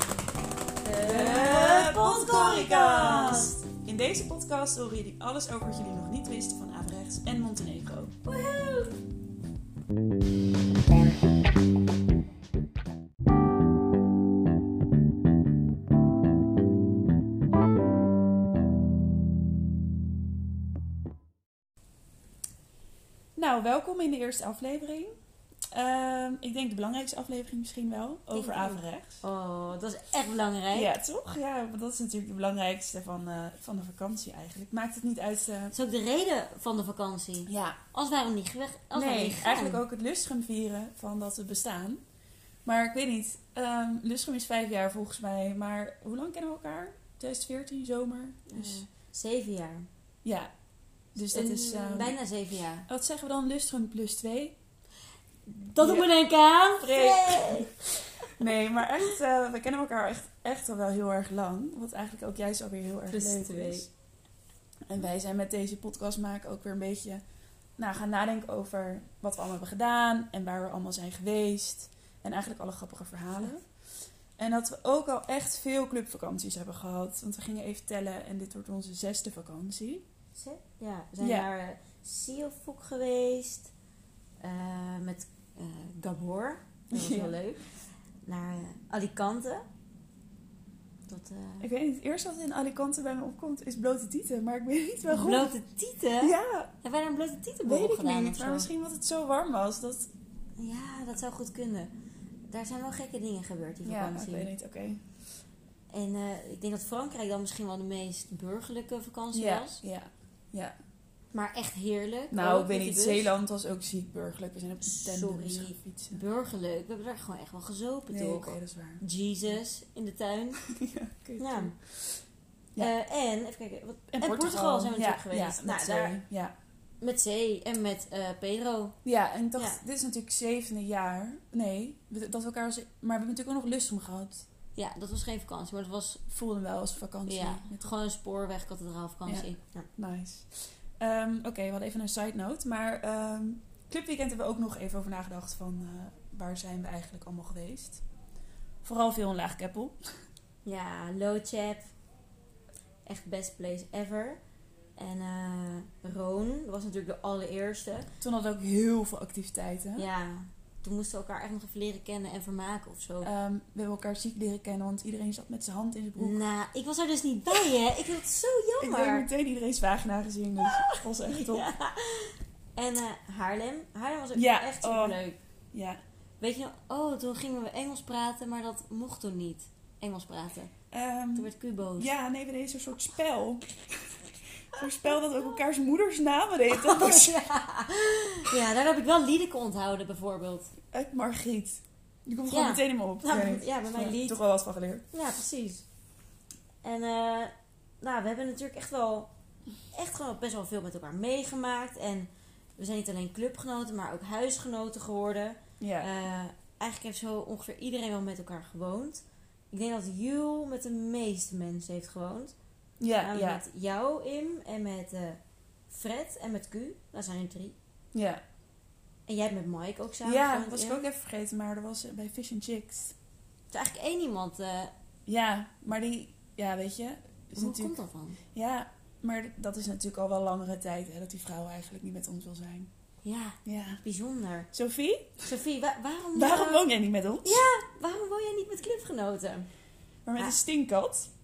De podcast. In deze podcast horen jullie alles over wat jullie nog niet wisten van Averechts en Montenegro. Woehoe. Nou, welkom in de eerste aflevering. Ehm, ik denk de belangrijkste aflevering misschien wel, over Denk ik ook. Averechts. Oh, dat is echt belangrijk. Ja, toch? Ja, want dat is natuurlijk de belangrijkste van, eh, van de vakantie eigenlijk. Maakt het niet uit... eh, Dat is ook de reden van de vakantie. ja, Als wij om niet geweest als wij nee, niet gaan. eigenlijk ook het lustrum vieren van dat we bestaan. Maar ik weet niet, ehm lustrum is vijf jaar volgens mij. Maar hoe lang kennen we elkaar? 2014, zomer. Dus, Eh, zeven jaar. Ja, dus dat Een- is... ehm, bijna zeven jaar. Wat zeggen we dan? Lustrum plus 2? Dat doet Ja. me denken aan. Freek. Freek. Nee, maar echt, eh, we kennen elkaar echt, echt al wel heel erg lang. Wat eigenlijk ook juist alweer heel erg Plus leuk twee. is. En wij zijn met deze podcast maken ook weer een beetje nou, gaan nadenken over wat we allemaal hebben gedaan en waar we allemaal zijn geweest. En eigenlijk alle grappige verhalen. En dat we ook al echt veel clubvakanties hebben gehad. Want we gingen even tellen en dit wordt onze zesde vakantie. Ze- Ja, we zijn Ja. naar eh, Siofok geweest. eh, met eh, Gabor. Dat was Ja. heel leuk. Naar eh, Alicante. Tot, eh Ik weet niet, het eerste wat in Alicante bij me opkomt is blote tieten. Maar ik weet niet waarom. blote tieten. Ja, Hebben wij daar een blote tietenborrel Weet ik gedaan niet, of maar zo? misschien omdat het zo warm was. Dat... Ja, dat zou goed kunnen. Daar zijn wel gekke dingen gebeurd die Ja, ik vakantie. weet niet, oké. en eh, ik denk dat Frankrijk dan misschien wel de meest burgerlijke vakantie Ja, was. ja, ja. Maar echt heerlijk. Nou, Ook ik weet met die niet, bus. Zeeland was ook ziek burgerlijk. We zijn op de tendens Sorry. gaan fietsen. Burgerlijk. We hebben daar gewoon echt wel gezopen, Nee, toch? oké, dat is waar. Jesus in de tuin. ja, kut. Ja. Ja. Eh, en, even kijken, wat, en Portugal zijn we ja, natuurlijk geweest. Ja, Nou, met daar- zee, ja. met Zee en met eh, Pedro. ja, en ik dacht, Ja. dit is natuurlijk zevende jaar. Nee, we- dat we elkaar... als- Maar we hebben natuurlijk ook nog lust om gehad. Ja, dat was geen vakantie, maar dat was Voelde wel als vakantie. ja, Met- gewoon een spoorwegkathedraal vakantie. Ja. Nice. Ehm, Oké, we hadden even een side note. Maar ehm clubweekend hebben we ook nog even over nagedacht van eh, waar zijn we eigenlijk allemaal geweest. Vooral veel in Laagkeppel. Ja, low chap. Echt best place ever. En eh, Roon was natuurlijk de allereerste. Toen hadden we ook heel veel Ja. activiteiten. toen moesten we elkaar echt nog even leren kennen en vermaken of zo. Ehm, we hebben elkaar ziek leren kennen, want iedereen zat met zijn hand in zijn broek. nou, ik was er dus niet bij, hè. Ik vind het zo Ik jammer. heb meteen iedereen's vagina gezien, dus dat was echt top. Ja. Ah! Ja. En eh, Haarlem. Haarlem was ook Ja, echt oh. superleuk. Weet je, nog- oh, toen gingen we Engels praten, maar dat mocht toen niet. Engels praten. Ehm, Toen werd Cubo's. ja, nee, we deden een soort spel. Zo'n spel dat ook elkaars moeders namen deed. Dat Oh, was ja. ja, daar heb ik wel Liedeke onthouden, bijvoorbeeld. Uit Margriet. Je komt gewoon Ja. meteen in me op. Nou, Ik weet niet. ja, bij mij Ik heb lied. Toch wel wat van geleerd. Ja, precies. En eh, nou, we hebben natuurlijk echt wel echt gewoon best wel veel met elkaar meegemaakt. En we zijn niet alleen clubgenoten, maar ook huisgenoten geworden. Ja. Eh, eigenlijk heeft zo ongeveer iedereen wel met elkaar gewoond. Ik denk dat Jules met de meeste mensen heeft gewoond. ja, Namelijk ja, Met jou, Im, en met eh, Fred en met Q. Dat zijn er drie. ja. En jij hebt met Mike ook samen Ja, gewoond, dat was ik Im. ook even vergeten, maar er was eh, bij Fish and Chicks. Er is Dus eigenlijk één iemand. eh, Ja, maar die, ja, weet je. Is hoe komt natuurlijk, dat dan? Ja, maar dat is natuurlijk al wel langere tijd, hè, dat die vrouw eigenlijk niet met ons wil zijn. Ja, Ja. bijzonder. Sophie, Sophie, wa- waarom... waarom eh, woon jij niet met ons? Ja, waarom woon jij niet met clubgenoten? Maar met Ah. een stinkkat?